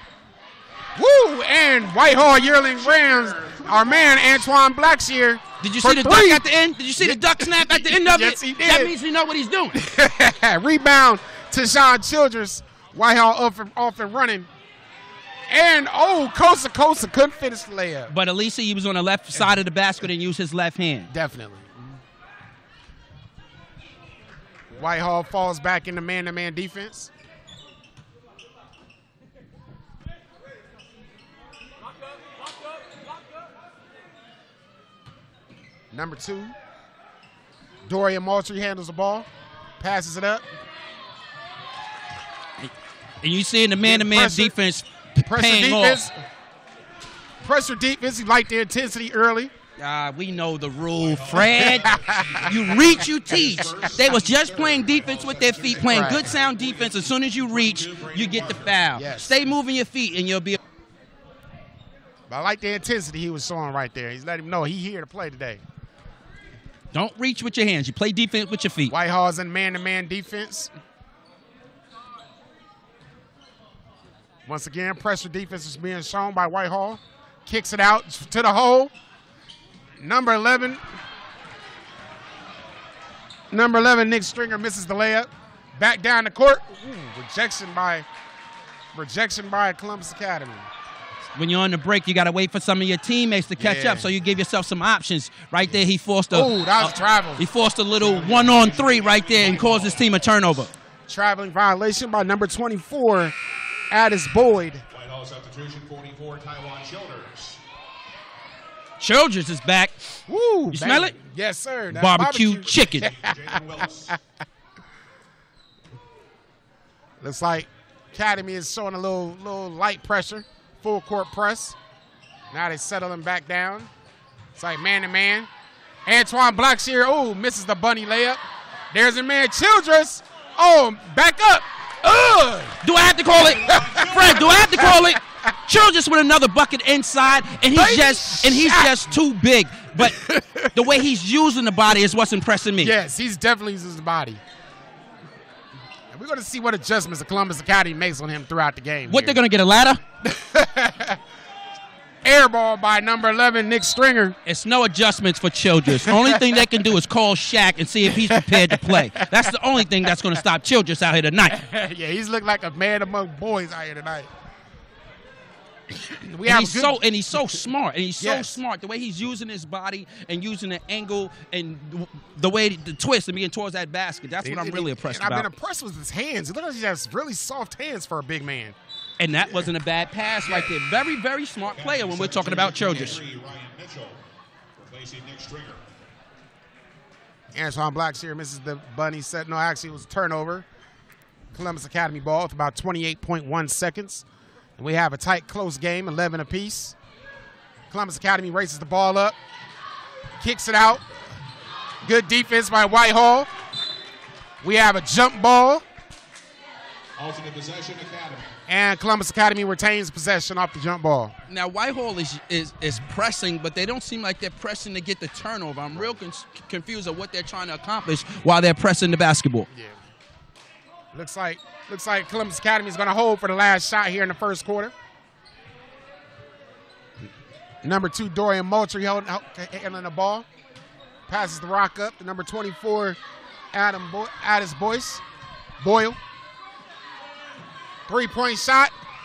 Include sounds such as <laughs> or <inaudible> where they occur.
Woo! And Whitehall Yearling Rams, our man Antoine Blackshear. Did you see the three. duck at the end? Did you see the duck snap at the end of yes, it? Yes, he did. That means he know what he's doing. <laughs> Rebound to Sean Childress. Whitehall off and, off and running. And oh, Costa Costa couldn't finish the layup. But at least he was on the left side of the basket and used his left hand. Definitely. Whitehall falls back into man-to-man defense. Number two, Dorian Moultrie handles the ball, passes it up. And you see in the man-to-man defense pressure paying defense, off. Pressure defense, he liked the intensity early. Uh, we know the rule, Fred. <laughs> you reach, you teach. They was just playing defense with their feet, playing Right. good sound defense. As soon as you reach, you get the foul. Yes. Stay moving your feet, and you'll be. But I like the intensity he was showing right there. He's letting him know he here to play today. Don't reach with your hands. You play defense with your feet. Whitehall's in man-to-man defense. Once again, pressure defense is being shown by Whitehall. Kicks it out to the hole. Number 11. Number 11, Nick Stringer misses the layup. Back down the court. Ooh, rejection by rejection by Columbus Academy. When you're on the break, you got to wait for some of your teammates to catch Yeah. up. So you give yourself some options. Right there, he forced a. Ooh, that was a- travel. He forced a little one-on-three right there and caused his team a turnover. Traveling violation by number 24, Addis Boyd. Whitehall substitution 44, Taiwan Childers. Childress is back. Woo! You smell it? Yes, sir. That's Barbecue <laughs> chicken. Looks like Academy is showing a little little light pressure, full court press. Now they settle him back down. It's like man to man. Antoine blocks Blackshear, oh, misses the bunny layup. There's a man, Childress. Oh, back up. Ugh. Do I have to call it? <laughs> Fred, do I have to call it? Childress with another bucket inside, and he's just and he's just too big. But <laughs> the way he's using the body is what's impressing me. Yes, he's definitely uses his body. And we're going to see what adjustments the Columbus Academy makes on him throughout the game. What here. they're gonna get a ladder? <laughs> Air ball by number 11, Nick Stringer. It's no adjustments for Childress. Only thing they can do is call Shaq and see if he's prepared to play. That's the only thing that's gonna stop Childress out here tonight. <laughs> yeah, he's looking like a man among boys out here tonight. we And have he's so and he's so smart and he's so Yes. smart the way he's using his body and using the angle and the way the twist and being towards that basket. That's what I'm and- really impressed and I've about. been impressed with his hands. He looks like he has really soft hands for a big man. And that wasn't a bad pass right there. Very, very smart player when we're talking about Childress. Three, Ryan Mitchell. Replacing Nick Stringer. Antoine Blackshear misses the bunny set. No, actually, it was a turnover. Columbus Academy ball with about 28.1 seconds. And we have a tight, close game, 11 apiece. Columbus Academy races the ball up, kicks it out. Good defense by Whitehall. We have a jump ball, Alternate possession Academy. And Columbus Academy retains possession off the jump ball. Now Whitehall is, is is pressing, but they don't seem like they're pressing to get the turnover. I'm real con- confused of what they're trying to accomplish while they're pressing the basketball. Yeah. Looks like looks like Columbus Academy is going to hold for the last shot here in the first quarter. Number two, Dorian Moultrie held- handling the ball. Passes the rock up to number 24, Adam Bo- Addis Boyce. Boyle. Three point shot